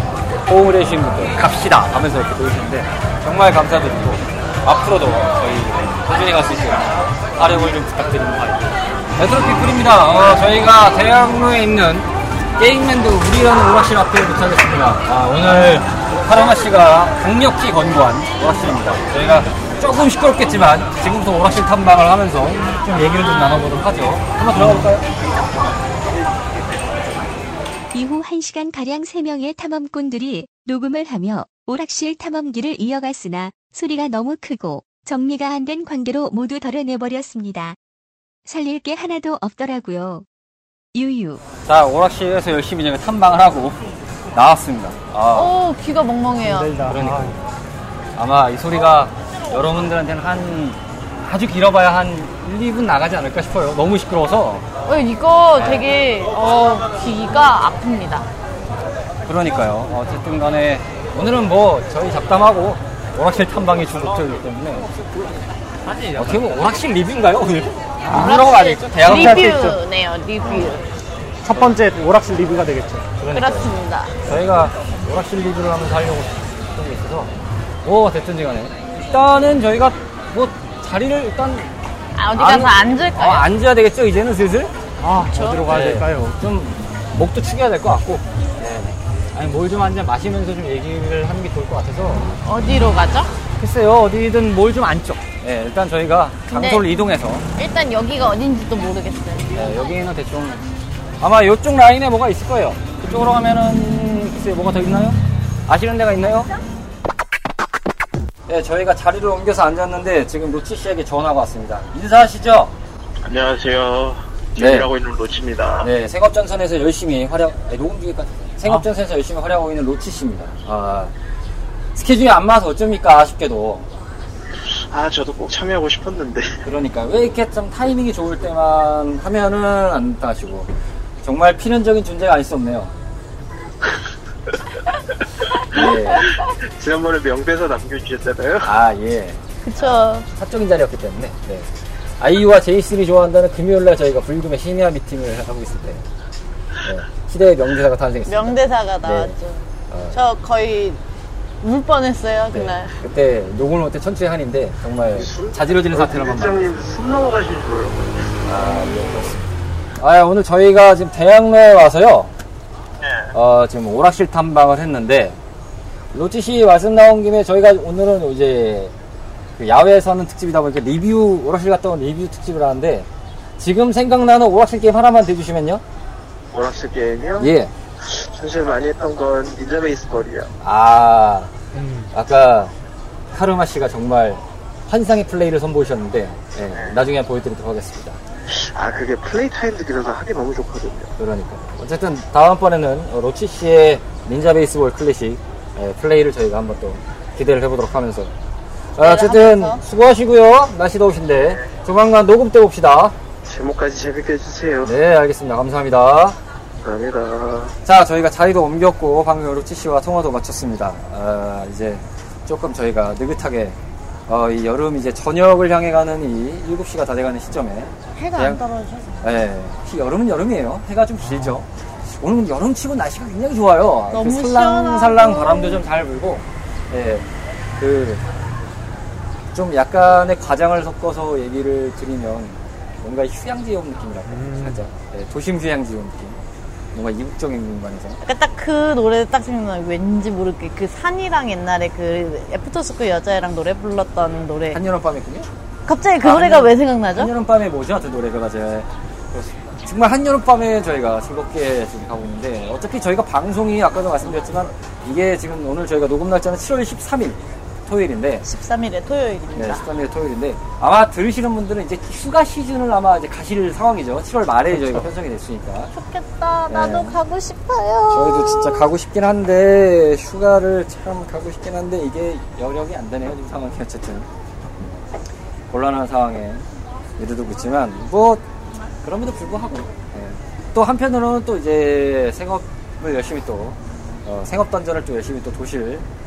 호응을 해주신 분들, 갑시다! 하면서 이렇게 보여주는데, 정말 감사드리고, 앞으로도 저희 꾸준히 갈 수 있도록 활용을 좀 부탁드리는 바입니다. 레트로피플입니다. 어, 저희가 대학로에 있는 게임랜드 우리라는 오락실 앞에 도착했습니다. 아, 오늘 파라마 씨가 강력히 권고한 오락실입니다. 저희가 조금 시끄럽겠지만 지금부터 오락실 탐방을 하면서 좀 얘기를 좀 나눠보도록 하죠. 한번 들어가 볼까요? 이후 1시간가량 3명의 탐험꾼들이 녹음을 하며 오락실 탐험기를 이어갔으나 소리가 너무 크고 정리가 안 된 관계로 모두 덜어내버렸습니다. 살릴 게 하나도 없더라고요. 유유. 자, 오락실에서 열심히 저희가 탐방을 하고 나왔습니다. 아, 오, 귀가 멍멍해요. 그러니까. 아마 이 소리가 여러분들한테는 한 아주 길어봐야 한 1, 2분 나가지 않을까 싶어요. 너무 시끄러워서. 어, 이거 되게, 어, 귀가 아픕니다. 그러니까요. 어쨌든 간에 오늘은 뭐 저희 잡담하고 오락실 탐방이 주 목적이기 때문에 어떻게 보면 오락실 리뷰인가요 오늘? 리뷰라고 아니겠죠? 대학원 할수 있죠. 리뷰네요, 리뷰. 첫 번째 오락실 리뷰가 되겠죠. 그러니까요. 그렇습니다. 저희가 오락실 리뷰를 하면서 하려고 했던 게 있어서 뭐 됐든지 간에 일단은 저희가 뭐 자리를 일단 아, 어디 안- 가서 앉을까요? 어, 앉아야 되겠죠 이제는 슬슬? 아, 어디로 가야 네. 될까요? 좀 목도 축여야 될 것 같고. 네. 아니 뭘 좀 한 잔 마시면서 좀 얘기를 하는 게 좋을 것 같아서. 어디로 가죠? 글쎄요 어디든 뭘 좀 앉죠. 네, 일단 저희가 근데- 장소를 이동해서 일단 여기가 어딘지도 모르겠어요. 네, 여기는 대충 아마 이쪽 라인에 뭐가 있을 거예요. 그쪽으로 가면은 글쎄 뭐가 더 있나요? 아시는 데가 있나요? 네, 저희가 자리를 옮겨서 앉았는데 지금 로치 씨에게 전화가 왔습니다. 인사하시죠. 안녕하세요. 네. 일하고 있는 로치입니다. 네, 생업전선에서 열심히 활약, 아니, 녹음 중에까지 생업전선에서 열심히 활약하고 있는 로치 씨입니다. 아, 스케줄이 안 맞아서 어쩝니까 아쉽게도. 아, 저도 꼭 참여하고 싶었는데. 그러니까 왜 이렇게 좀 타이밍이 좋을 때만 하면은 안 따시고 정말 필연적인 존재가 아닐 수 없네요. 예. 지난번에 명대사 남겨주셨잖아요. 아 예. 그쵸. 사적인 자리였기 때문에. 네. 아이유와 제이슨이 좋아한다는 금요일날 저희가 불금의 심야 미팅을 하고 있을 때 네. 시대의 명대사가 탄생했습니다. 명대사가 나왔죠. 어, 저 거의 울 뻔했어요, 네. 그날. 그때 녹음을 못해 천추의 한인데 정말 자지러지는 사태를 만나. 회장님 숨 넘어가실 거예요. 아, 예, 그렇습니다. 아, 오늘 저희가 지금 대학로에 와서요. 네. 어, 지금 오락실 탐방을 했는데, 로치 씨 말씀 나온 김에 저희가 오늘은 이제 그 야외에서는 특집이다 보니까 리뷰, 오락실 갔다 온 리뷰 특집을 하는데, 지금 생각나는 오락실 게임 하나만 대주시면요. 오락실 게임이요? 예. 사실 많이 했던 건 닌자 베이스 볼이요. 아, 음, 아까 카르마 씨가 정말 환상의 플레이를 선보이셨는데, 예, 나중에 보여드리도록 하겠습니다. 아, 그게 플레이 타임도 길어서 하기 너무 좋거든요. 그러니까. 어쨌든 다음번에는 어, 로치 씨의 닌자 베이스볼 클래식 예, 플레이를 저희가 한번 또 기대를 해보도록 하면서. 아, 어쨌든. 수고하시고요. 날씨 더우신데 조만간 녹음 때 봅시다. 제목까지 재밌게 해주세요. 네, 알겠습니다. 감사합니다. 감사합니다. 자, 저희가 자리도 옮겼고 방금 로치 씨와 통화도 마쳤습니다. 아, 이제 조금 저희가 느긋하게 어, 이 여름 이제 저녁을 향해 가는 이 7시가 다 돼가는 시점에 해가 그냥- 안 떨어져서. 네, 여름은 여름이에요. 해가 좀 길죠. 오늘은 여름치고 날씨가 굉장히 좋아요. 너무 그 살랑살랑. 바람도 좀 잘 불고, 예, 그, 좀 약간의 과장을 섞어서 얘기를 드리면, 뭔가 휴양지에 온 느낌이랄까, 음. 살짝. 예, 도심 휴양지에 온 느낌. 뭔가 이국적인 공간에서. 약간 딱 그 노래 딱 생각나요. 왠지 모르게 그 산이랑 옛날에 그 애프터스쿨 여자애랑 노래 불렀던 노래. 한여름 밤의 꿈이요? 갑자기 그 아, 노래가 한여름- 왜 생각나죠? 한여름밤에 뭐죠? 그 노래가 제 그렇습니다. 정말 한여름밤에 저희가 즐겁게 지금 가고 있는데 어차피 저희가 방송이 아까도 말씀드렸지만 이게 지금 오늘 저희가 녹음 날짜는 7월 13일 토요일인데 13일에 네, 토요일입니다. 13일 토요일인데 아마 들으시는 분들은 이제 휴가 시즌을 아마 이제 가실 상황이죠. 7월 말에 저희가 편성이 됐으니까 좋겠다. 네. 나도 가고 싶어요. 저희도 진짜 가고 싶긴 한데 휴가를 참 가고 싶긴 한데 이게 여력이 안 되네요. 지금 상황이 어쨌든 곤란한 상황에 이르고 있지만 뭐 그럼에도 불구하고 예. 또 한편으로는 또 이제 생업을 열심히 또 어, 생업 던전을 또 열심히 또 도실